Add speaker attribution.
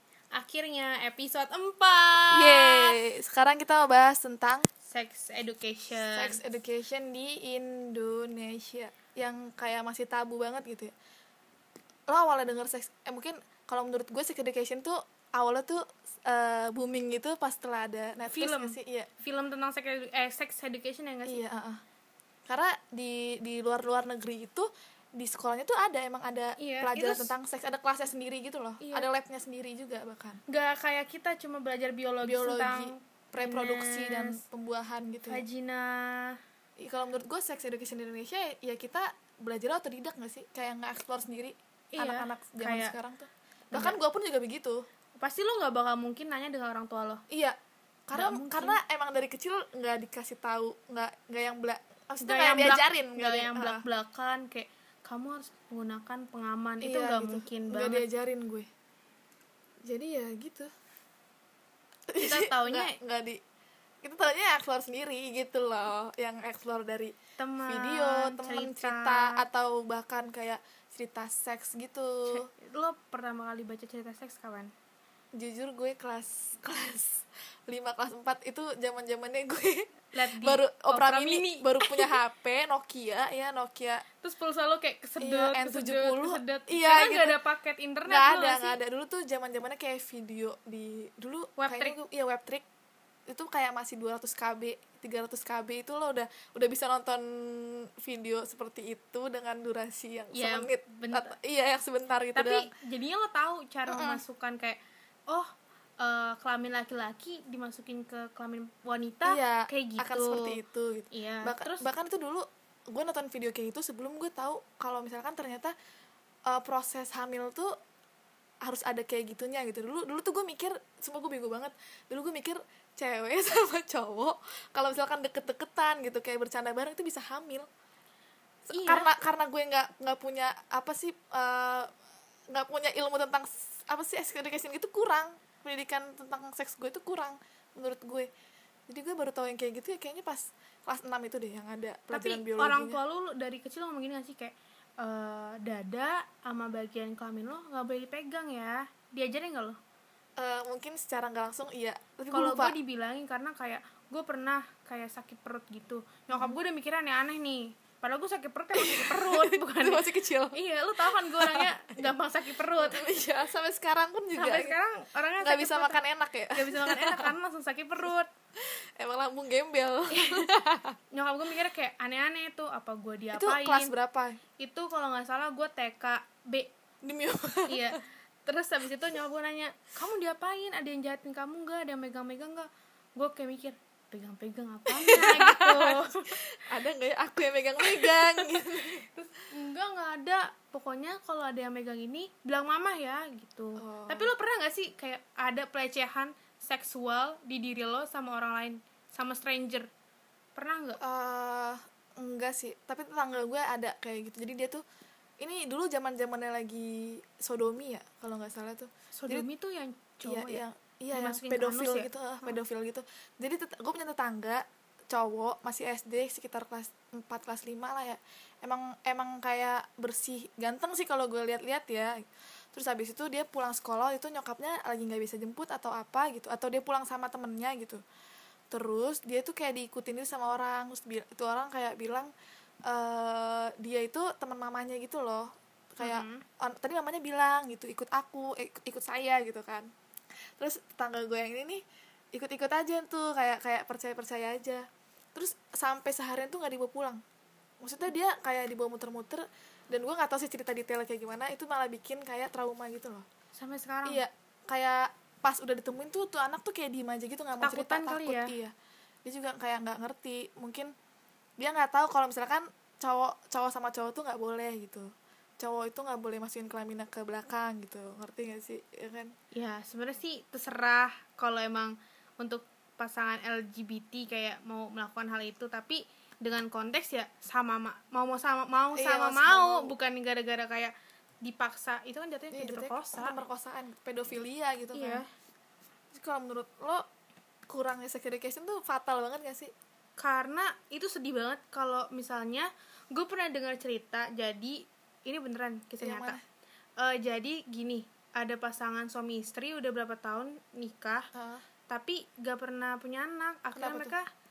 Speaker 1: Akhirnya episode 4
Speaker 2: Yeay Sekarang kita mau bahas tentang
Speaker 1: Sex education
Speaker 2: Sex education di Indonesia Yang kayak masih tabu banget gitu ya Lo awalnya denger sex Eh mungkin kalau menurut gue sex education tuh Awalnya tuh eh, booming gitu pas setelah ada Netflix
Speaker 1: Film.
Speaker 2: nggak sih? Iya
Speaker 1: Film tentang sex, edu- eh, sex education ya gak sih?
Speaker 2: Iya, heeh. karena di di luar-luar negeri itu di sekolahnya tuh ada emang ada
Speaker 1: Iya,
Speaker 2: pelajaran
Speaker 1: itu s-
Speaker 2: tentang seks, ada kelasnya sendiri gitu loh,
Speaker 1: Iya.
Speaker 2: ada labnya sendiri juga bahkan
Speaker 1: Gak kayak kita cuma belajar biologi, tentang
Speaker 2: biologi, reproduksi dan
Speaker 1: penis,
Speaker 2: pembuahan gitu. ya.
Speaker 1: Vagina
Speaker 2: Ih, Kalau menurut gue sex education di Indonesia ya kita belajar otodidak nggak sih, kayak nggak explore sendiri
Speaker 1: Iya,
Speaker 2: anak-anak zaman
Speaker 1: kayak-
Speaker 2: sekarang tuh. Bahkan gue pun juga begitu.
Speaker 1: Pasti lo gak bakal mungkin nanya dengan orang tua lo
Speaker 2: Iya, karena
Speaker 1: Nggak mungkin.
Speaker 2: karena emang dari kecil nggak dikasih tahu, nggak nggak yang bela, maksudnya
Speaker 1: Gak
Speaker 2: nggak
Speaker 1: yang belak-
Speaker 2: diajarin,
Speaker 1: gak
Speaker 2: di-
Speaker 1: yang
Speaker 2: ah.
Speaker 1: belak-belakan Kayak kamu harus menggunakan pengaman Itu
Speaker 2: Iya,
Speaker 1: gak
Speaker 2: gitu.
Speaker 1: mungkin
Speaker 2: Nggak
Speaker 1: banget
Speaker 2: diajarin gue jadi ya gitu
Speaker 1: Kita taunya
Speaker 2: nggak, nggak di kita taunya explore sendiri gitu loh yang explore dari
Speaker 1: teman
Speaker 2: video temen cerita. atau bahkan kayak cerita seks gitu
Speaker 1: Ce- Lo pertama kali baca cerita seks kapan?
Speaker 2: jujur gue kelas kelas 5 kelas 4 itu zaman zamannya gue
Speaker 1: Lihat di
Speaker 2: baru Opera,
Speaker 1: Opera
Speaker 2: Mini,
Speaker 1: Mini.
Speaker 2: baru punya HP Nokia ya Nokia
Speaker 1: Terus pulsa lo kayak kesedot,
Speaker 2: Iya,
Speaker 1: kesedot,
Speaker 2: N70.
Speaker 1: kesedot.
Speaker 2: Iya,
Speaker 1: Karena
Speaker 2: gitu.
Speaker 1: nggak ada paket internet
Speaker 2: nggak
Speaker 1: lo
Speaker 2: ada
Speaker 1: sih?
Speaker 2: nggak ada dulu tuh zaman zamannya kayak video di dulu
Speaker 1: Web
Speaker 2: kayaknya
Speaker 1: trick.
Speaker 2: gua- iya web trick itu kayak masih 200 kb 300 kb itu lo udah udah bisa nonton video seperti itu dengan durasi yang
Speaker 1: Iya,
Speaker 2: semenit
Speaker 1: bentar.
Speaker 2: Atau- iya yang sebentar gitu
Speaker 1: Tapi
Speaker 2: doang.
Speaker 1: jadinya lo tahu cara memasukkan kayak oh eh, kelamin laki-laki dimasukin ke kelamin wanita
Speaker 2: iya
Speaker 1: kayak gitu.
Speaker 2: akan seperti itu gitu
Speaker 1: Iya.
Speaker 2: Bahkan-
Speaker 1: Terus
Speaker 2: bahkan itu dulu gue nonton video kayak itu sebelum gue tahu kalau misalkan ternyata eh, proses hamil tuh harus ada kayak gitunya gitu dulu dulu tuh gue mikir semua gue bego banget dulu gue mikir cewek sama cowok kalau misalkan deket-deketan gitu kayak bercanda bareng itu bisa hamil
Speaker 1: Iya.
Speaker 2: karena karena gue nggak nggak punya apa sih eh, nggak punya ilmu tentang s- apa sih sex education itu kurang pendidikan tentang seks gue itu kurang menurut gue jadi gue baru tahu yang kayak gitu ya kayaknya pas kelas 6 itu deh yang ada
Speaker 1: tapi
Speaker 2: pelajaran
Speaker 1: orang
Speaker 2: biologinya
Speaker 1: tua lo lo dari kecil ngomong gini gak sih kayak eh, dada sama bagian kelamin lo nggak boleh dipegang ya. Diajarin gak lo?
Speaker 2: Eh, mungkin secara nggak langsung iya tapi gue
Speaker 1: kalau
Speaker 2: lupa
Speaker 1: gue dibilangin karena kayak gue pernah kayak sakit perut gitu nyokap gue udah mikirnya aneh-aneh nih padahal gue sakit perut kan sakit perut bukan
Speaker 2: Itu masih kecil
Speaker 1: iya lu tau kan gue orangnya gampang sakit perut
Speaker 2: iya sampai sekarang pun juga
Speaker 1: sampai sekarang orangnya
Speaker 2: nggak
Speaker 1: sakit
Speaker 2: bisa
Speaker 1: perut.
Speaker 2: makan enak ya
Speaker 1: Nggak bisa makan enak karena langsung sakit perut
Speaker 2: emang lambung gembel
Speaker 1: Iya, nyokap gue mikirnya kayak aneh-aneh tuh apa gue
Speaker 2: itu
Speaker 1: diapain
Speaker 2: kelas berapa
Speaker 1: Itu kalau nggak salah gue TK B
Speaker 2: demi
Speaker 1: iya terus habis itu nyokap gue nanya kamu diapain ada yang jahatin kamu nggak ada yang megang-megang nggak gue kayak mikir pegang-pegang apanya gitu
Speaker 2: ada nggak ya aku yang megang-megang gitu
Speaker 1: Terus, enggak enggak ada pokoknya kalau ada yang megang ini bilang mama ya gitu
Speaker 2: Oh.
Speaker 1: tapi lo pernah nggak sih kayak ada pelecehan seksual di diri lo sama orang lain sama stranger pernah nggak
Speaker 2: eh enggak sih tapi tetangga gue ada kayak gitu jadi dia tuh ini dulu zaman zamannya lagi sodomi ya kalau nggak salah tuh
Speaker 1: sodomi tuh yang
Speaker 2: iya
Speaker 1: cowok ya?
Speaker 2: yang iya yang
Speaker 1: Dimasukin ke
Speaker 2: pedofil
Speaker 1: anus ya?
Speaker 2: gitu ah, pedofil gitu jadi gue punya tetangga cowok masih SD sekitar kelas 4 kelas 5 lah ya emang emang kayak bersih ganteng sih kalau gue lihat-lihat ya terus habis itu dia pulang sekolah itu nyokapnya lagi nggak bisa jemput atau apa gitu atau dia pulang sama temennya gitu terus dia tuh kayak diikutin gitu sama orang terus bi- itu orang kayak bilang eh dia itu teman mamanya gitu loh kayak
Speaker 1: Mm-hmm.
Speaker 2: "On- tadi mamanya bilang gitu ikut aku eh, ikut, ikut saya gitu kan terus tetangga gue yang ini nih ikut-ikut aja tuh kayak kayak percaya percaya aja terus sampai seharian tuh nggak dibawa pulang maksudnya dia kayak dibawa muter-muter dan gue nggak tahu sih cerita detail kayak gimana itu malah bikin kayak trauma gitu loh
Speaker 1: sampai sekarang
Speaker 2: Iya, kayak pas udah ditemuin tuh tuh anak tuh kayak diem aja gitu nggak mau cerita
Speaker 1: Takutan kali
Speaker 2: takut
Speaker 1: ya?
Speaker 2: iya. Dia juga kayak nggak ngerti, mungkin dia nggak tahu kalau misalkan cowok cowok sama cowok tuh nggak boleh gitu. Cowok itu nggak boleh masukin kelaminnya ke belakang gitu, ngerti gak sih? Ya kan?
Speaker 1: ya sebenarnya sih terserah kalau emang untuk pasangan LGBT kayak mau melakukan hal itu tapi dengan konteks ya sama ma- mau mau sama mau
Speaker 2: Iya, mau
Speaker 1: sama
Speaker 2: sama
Speaker 1: mau
Speaker 2: mau.
Speaker 1: bukan gara-gara kayak dipaksa itu kan jatuhnya
Speaker 2: Iya,
Speaker 1: kayak
Speaker 2: jatuhnya
Speaker 1: diperkosa
Speaker 2: pemerkosaan, pedofilia gitu kan.
Speaker 1: Iya.
Speaker 2: Terus kalau menurut lo kurangnya sex education tuh fatal banget gak sih?
Speaker 1: karena itu sedih banget kalau misalnya gue pernah dengar cerita jadi ini beneran kisah
Speaker 2: Yang
Speaker 1: nyata
Speaker 2: mana?
Speaker 1: Eh, jadi gini ada pasangan suami istri udah berapa tahun nikah
Speaker 2: Ah,
Speaker 1: tapi gak pernah punya anak
Speaker 2: Kenapa
Speaker 1: akhirnya
Speaker 2: tuh?
Speaker 1: mereka